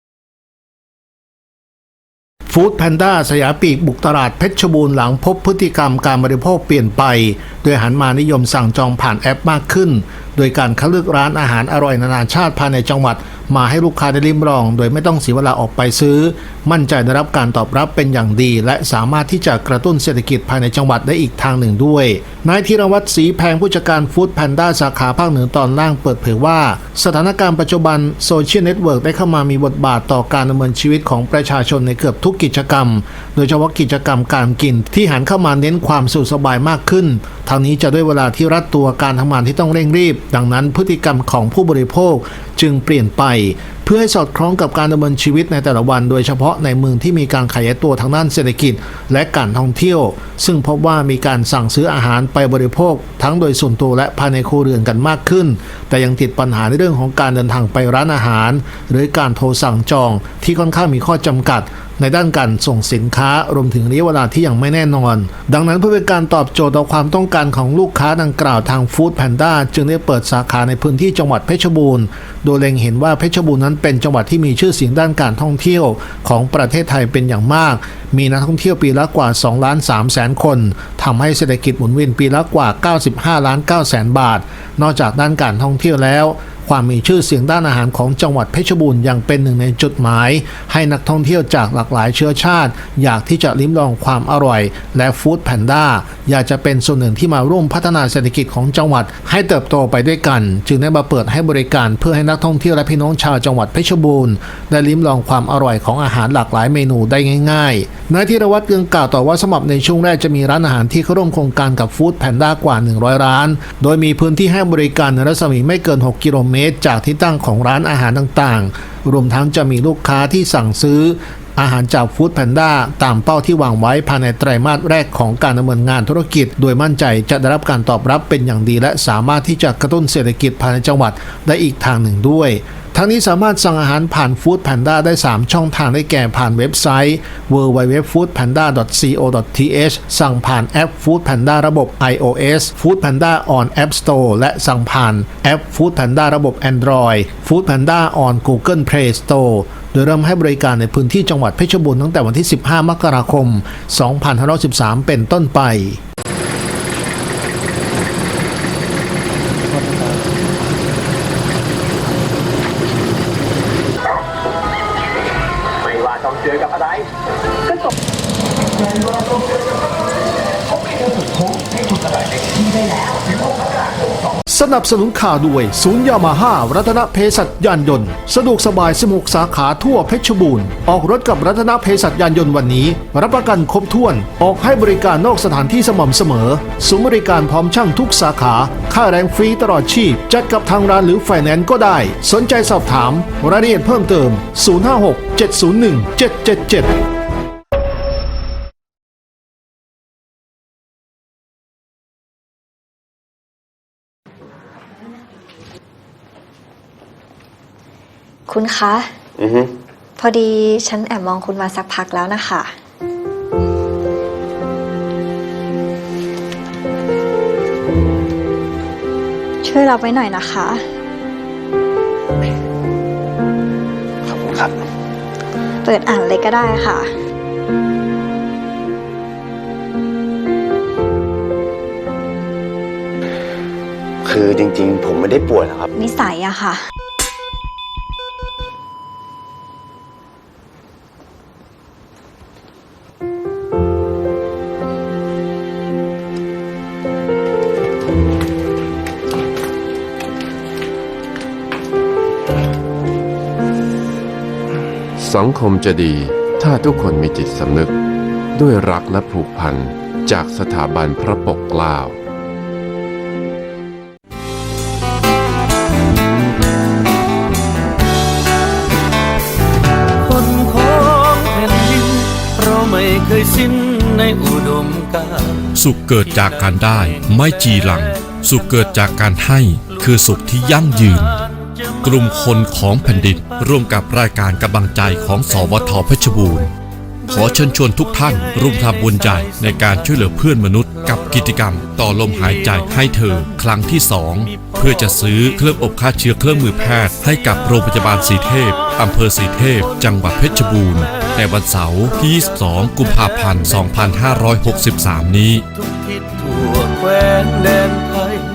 ฟู้ดแพนด้าสยามปีกบุกตลาดเพชรบูรณ์หลังพบพฤติกรรมการบริโภคเปลี่ยนไป โดยหันมานิยมสั่งจองผ่านแอปมากขึ้น โดยการคัดเลือกร้านอาหารอร่อยนานาชาติภายในจังหวัด มาให้ลูกค้าได้ริมลอง โดยไม่ต้องเสียเวลาออกไปซื้อ มั่นใจได้รับการตอบรับเป็นอย่างดี และสามารถที่จะกระตุ้นเศรษฐกิจภายในจังหวัดได้อีกทางหนึ่งด้วยนายธีรวัตรศรีแพงผู้จัดการฟู้ดแพนด้าสาขาภาคเหนือตอนล่างเปิดเผยว่า สถานการณ์ปัจจุบันโซเชียลเน็ตเวิร์กได้เข้ามามีบทบาทต่อการดำเนินชีวิตของประชาชนในเกือบทุกกิจกรรม โดยเฉพาะกิจกรรมการกินที่หันเข้ามาเน้นความสะดวกสบายมากขึ้นทางนี้จะด้วยเวลาที่รัดตัวการทำงานที่ต้องเร่งรีบ ดังนั้นพฤติกรรมของผู้บริโภค จึงเปลี่ยนไป เพื่อให้สอดคล้องกับการดำเนินชีวิตในแต่ละวัน โดยเฉพาะในเมืองที่มีการขยายตัวทางด้านเศรษฐกิจและการท่องเที่ยว ซึ่งพบว่ามีการสั่งซื้ออาหารไปบริโภค ทั้งโดยส่วนตัวและภายในครัวเรือนกันมากขึ้น แต่ยังติดปัญหาในเรื่องของการเดินทางไปร้านอาหาร หรือการโทรสั่งจองที่ค่อนข้างมีข้อจำกัดในด้านการส่งสินค้ารวมถึงระยะเวลาที่ยังไม่แน่นอน ดังนั้นเพื่อเป็นการตอบโจทย์ต่อความต้องการของลูกค้าดังกล่าวทางฟู้ดแพนด้าจึงได้เปิดสาขาในพื้นที่จังหวัดเพชรบูรณ์โดยเล็งเห็นว่าเพชรบูรณ์นั้นเป็นจังหวัดที่มีชื่อเสียงด้านการท่องเที่ยวของประเทศไทยเป็นอย่างมาก มีนักท่องเที่ยวปีละกว่า2ล้าน3แสนคนทำให้เศรษฐกิจหมุนเวียนปีละกว่า 95ล้าน9แสนบาท นอกจากด้านการท่องเที่ยวแล้ว ความมีชื่อเสียงด้านอาหารของจังหวัดเพชรบูรณ์ยังเป็นหนึ่งในจุดหมาย ให้นักท่องเที่ยวจากหลากหลายเชื้อชาติ อยากที่จะลิ้มลองความอร่อย และฟู้ดแพนด้าอยากจะเป็นส่วนหนึ่งที่มาร่วมพัฒนาเศรษฐกิจของจังหวัดให้เติบโตไปด้วยกัน จึงได้มาเปิดให้บริการเพื่อให้นักท่องเที่ยวและพี่น้องชาวจังหวัดเพชรบูรณ์ได้ลิ้มลองความอร่อยของอาหารหลากหลายเมนูได้ง่ายๆนายธีรวัตรยังกล่าวต่อว่าสำหรับในช่วงแรกจะมีร้านอาหารที่เข้าร่วมโครงการกับฟู้ดแพนด้ากว่า 100 ร้าน โดยมีพื้นที่ให้บริการในรัศมีไม่เกิน 6 กิโลเมตร จากที่ตั้งของร้านอาหารต่างๆ รวมทั้งจะมีลูกค้าที่สั่งซื้อ อาหารจากฟู้ดแพนด้าตามเป้าที่วางไว้ภายในไตรมาสแรกของการดำเนินงานธุรกิจ โดยมั่นใจจะได้รับการตอบรับเป็นอย่างดี และสามารถที่จะกระตุ้นเศรษฐกิจภายในจังหวัดได้อีกทางหนึ่งด้วย ทั้งนี้สามารถสั่งอาหารผ่านฟู้ดแพนด้าได้ 3 ช่องทางได้แก่ผ่านเว็บไซต์ www.foodpanda.co.th สั่งผ่านแอป Food Panda ระบบ iOS Food Panda on App Store และสั่งผ่านแอป Food Panda ระบบ Android Food Panda on Google Play Store โดยเริ่มให้บริการในพื้นที่จังหวัดเพชรบูรณ์ตั้งแต่วันที่ 15 มกราคม 2513 เป็นต้นไป สนับสนุนข่าวด้วย ศูนย์ยามาฮ่ารัตนเพศัตยานยนต์ สะดวกสบายสมุกสาขาทั่วเพชรบูรณ์ออกรถกับรัตนเพศัตยานยนต์วันนี้ รับประกันครบถ้วน ออกให้บริการนอกสถานที่สม่ำเสมอศูนย์บริการพร้อมช่างทุกสาขา ค่าแรงฟรีตลอดชีพ จัดกับทางร้านหรือไฟแนนซ์ก็ได้ สนใจสอบถาม รายละเอียดเพิ่มเติม 056 701 777 คุณคะ อือฮึพอดีฉันแอบมองคุณมาสักพักแล้วนะคะ ช่วยรับไว้หน่อยนะคะ ขอบคุณครับ เปิดอ่านเลยก็ได้ค่ะ คือจริง ๆ ผมไม่ได้ป่วยนะครับ นิสัยอะค่ะ สังคมจะดีถ้าทุกคนมีจิตสำนึก ด้วยรักและผูกพันจากสถาบันพระปกเกล้าคนของแผ่นดินเราไม่เคยสิ้นในอุดมการณ์สุขเกิดจากการได้ ไม่จีหลัง สุขเกิดจากการให้ คือสุขที่ยั่งยืน กลุ่มคนของแผ่นดินร่วมกับรายการกำลังใจของสวทเพชรบูรณ์ ขอเชิญชวนทุกท่านร่วมทำบุญใหญ่ในการช่วยเหลือเพื่อนมนุษย์ กับกิจกรรมต่อลมหายใจให้เธอ ครั้งที่2เพื่อจะซื้อเครื่องอบฆ่าเชื้อเครื่องมือแพทย์ ให้กับโรงพยาบาลสีเทพอำเภอสีเทพ จังหวัดเพชรบูรณ์ในวันเสาร์ที่ 22 กุมภาพันธ์ 2563 นี้